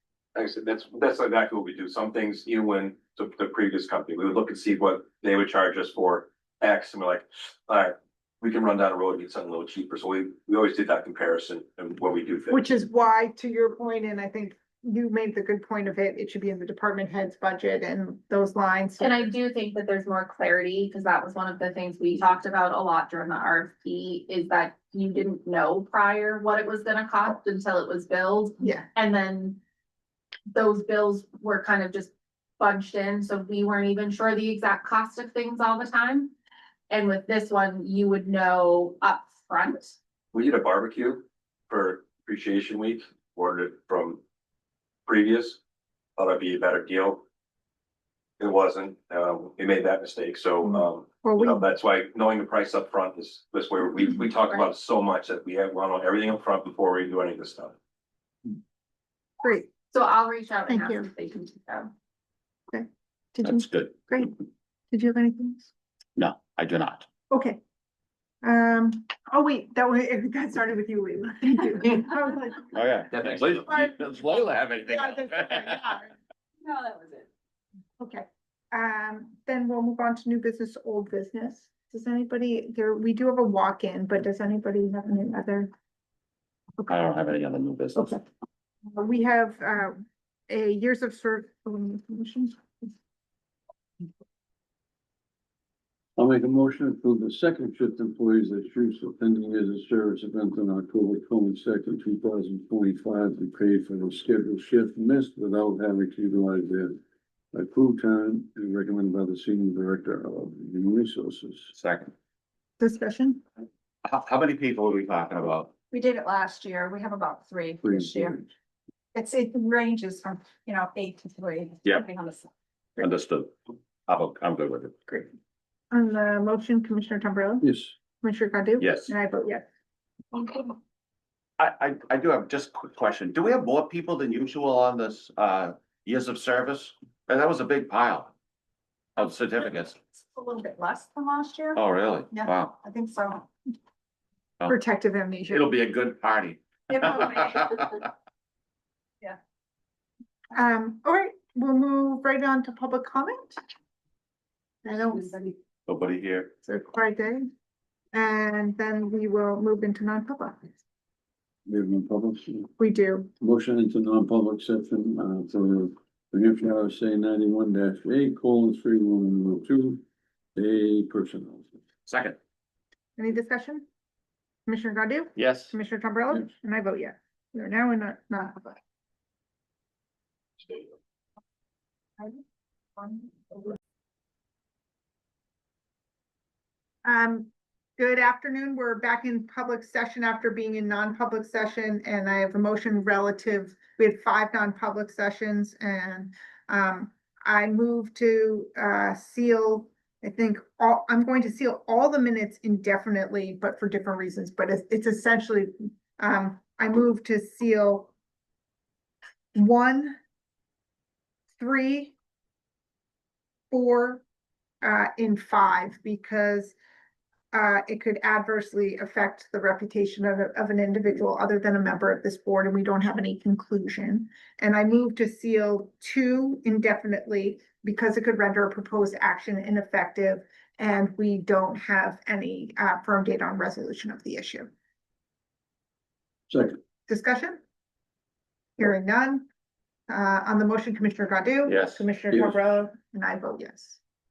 Like I said, that's, that's exactly what we do. Some things, even when the, the previous company, we would look and see what they would charge us for X and we're like, all right, we can run down the road and get something a little cheaper. So we, we always did that comparison and what we do. things. Which is why, to your point, and I think you made the good point of it, it should be in the department head's budget and those lines. And I do think that there's more clarity, because that was one of the things we talked about a lot during the RFP, is that you didn't know prior what it was gonna cost until it was billed, Yeah, and then those bills were kind of just budged in, so we weren't even sure the exact cost of things all the time. And with this one, you would know upfront. We did a barbecue for appreciation week, ordered it from previous, thought it'd be a better deal. It wasn't, um, we made that mistake, so, um, well, you we, know, that's why knowing the price up front is, is where we, we talk about it so much that we have, we know everything up front before we do any of this stuff. great. So I'll reach out and Thank ask you. if they can do that. Did you, that's good. great. Did you have anything? else? No, I do not. Okay. Um, oh wait, that was, that started with you, Leila. Thank you. I was like, Oh, yeah. That makes- Does Leila have anything? yeah, that's okay, yeah. No, that was it. Okay, um, then we'll move on to new business, old business. Does anybody, there, we do have a walk-in, but does anybody have any other? I don't have any other new business. Okay. Uh, We have, uh, a years of serv- um, information. I'll make a motion to approve the second shift employees at Shrewsbury pending years of service event on October twenty-second, two thousand twenty-five, to pay for the scheduled shift missed without having to utilize their approved time and recommended by the senior director of human resources. Second. discussion. How, how many people are we talking about? We did it last year. We have about three Three this year. employees. It's, it ranges from, you know, eight to three. Yeah. depending on the s- Understood. I'm, I'm good with it. Great. On the motion, Commissioner Tombrilla, Yes, Commissioner Godu? Yes. And I vote yes. I, I, I do have just a quick question. Do we have more people than usual on this, uh, years of service? And that was a big pile of certificates. It's A little bit less than last year. Oh, really? Yeah. Wow. I think so. Oh. Protective amnesia. It'll be a good party. Yeah, probably. Um, all right, we'll move right on to public comment. I don't, Nobody here. it's a quiet day. And then we will move into non-public. we have no public. We do. Motion into non-public section, uh, for New Hampshire RSA ninety-one dash eight, colon, three, one, one, two, a personnel. Second. Any discussion? Commissioner Godu? Yes. Commissioner Tombrilla? Yes. And I vote yes. We are now in a non-public. Um, good afternoon. We're back in public session after being in non-public session and I have a motion relative. We had five non-public sessions and um, I move to uh seal. I think all, I'm going to seal all the minutes indefinitely, but for different reasons, but it's it's essentially, um, I move to seal. One. Three. Four, uh, in five, because uh, it could adversely affect the reputation of, a- of an individual other than a member of this board, and we don't have any conclusion. And I move to seal two indefinitely because it could render a proposed action ineffective, and we don't have any, uh, firm date on resolution of the issue. Second. Discussion? Hearing none. Uh, on the motion, Commissioner Godu? Yes. Commissioner Yes. Cabral, and I vote yes.